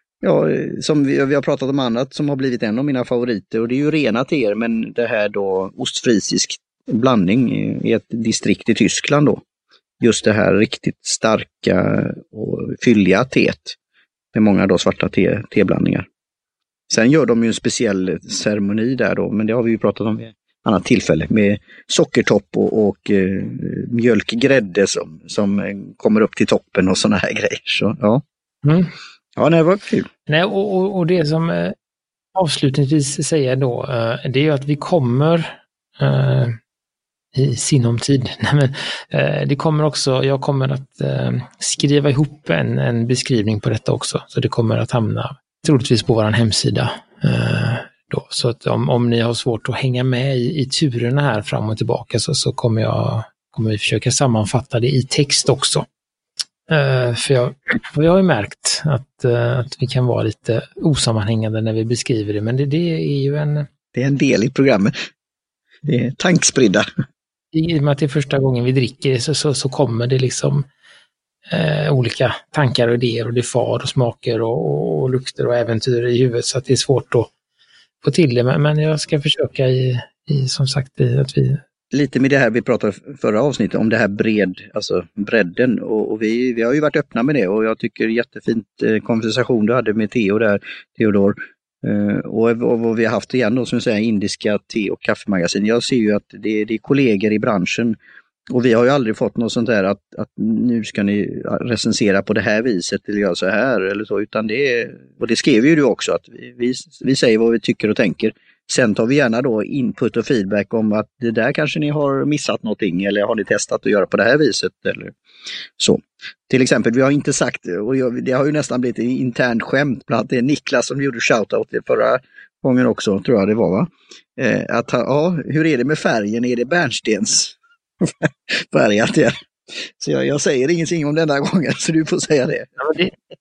ja, som vi, vi har pratat om annat som har blivit en av mina favoriter och det är ju rena teer men det här då ostfrisisk blandning i ett distrikt i Tyskland då. Just det här riktigt starka och fylliga teet med många då svarta te, teblandningar. Sen gör de ju en speciell ceremoni där då, men det har vi ju pratat om vid annat tillfälle med sockertopp och, och eh, mjölkgrädde som, som kommer upp till toppen och sådana här grejer. Så, ja. Mm. ja, det var kul. Nej, och, och, och det som eh, avslutningsvis säger då, eh, det är att vi kommer eh, i sinom tid. Nej, men, eh, det kommer också, jag kommer att eh, skriva ihop en, en beskrivning på detta också, så det kommer att hamna troligtvis på vår hemsida. Eh, då. Så att om, om ni har svårt att hänga med i, i turerna här fram och tillbaka så, så kommer, jag, kommer vi försöka sammanfatta det i text också. Uh, för jag, jag har ju märkt att, uh, att vi kan vara lite osammanhängande när vi beskriver det, men det, det är ju en... Det är en del i programmet. Det är tankspridda. I och med att det är första gången vi dricker så, så, så kommer det liksom eh, olika tankar och idéer och det far och smaker och, och, och, lukter och äventyr i huvudet så att det är svårt att få till det. Men, men jag ska försöka i, i som sagt i att vi lite med det här vi pratade förra avsnittet om det här bred, alltså bredden och, och, vi, vi har ju varit öppna med det och jag tycker jättefint eh, konversation du hade med Theo där, Theodor. Eh, och, och vad vi har haft igen då som säger indiska te och kaffemagasin. Jag ser ju att det, det är kollegor i branschen och vi har ju aldrig fått något sånt där att, att nu ska ni recensera på det här viset eller göra så här eller så, utan det är, och det skrev ju du också, att vi, vi, vi säger vad vi tycker och tänker. Sen tar vi gärna då input och feedback om att det där kanske ni har missat någonting eller har ni testat att göra på det här viset eller så. Till exempel, vi har inte sagt, och det har ju nästan blivit internt skämt, bland annat det är Niklas som gjorde shoutout förra gången också, tror jag det var va? Eh, att, ja, hur är det med färgen? Är det bärnstens färgat det? Så jag, jag, säger ingenting om denna gången, så du får säga det. Ja, men det,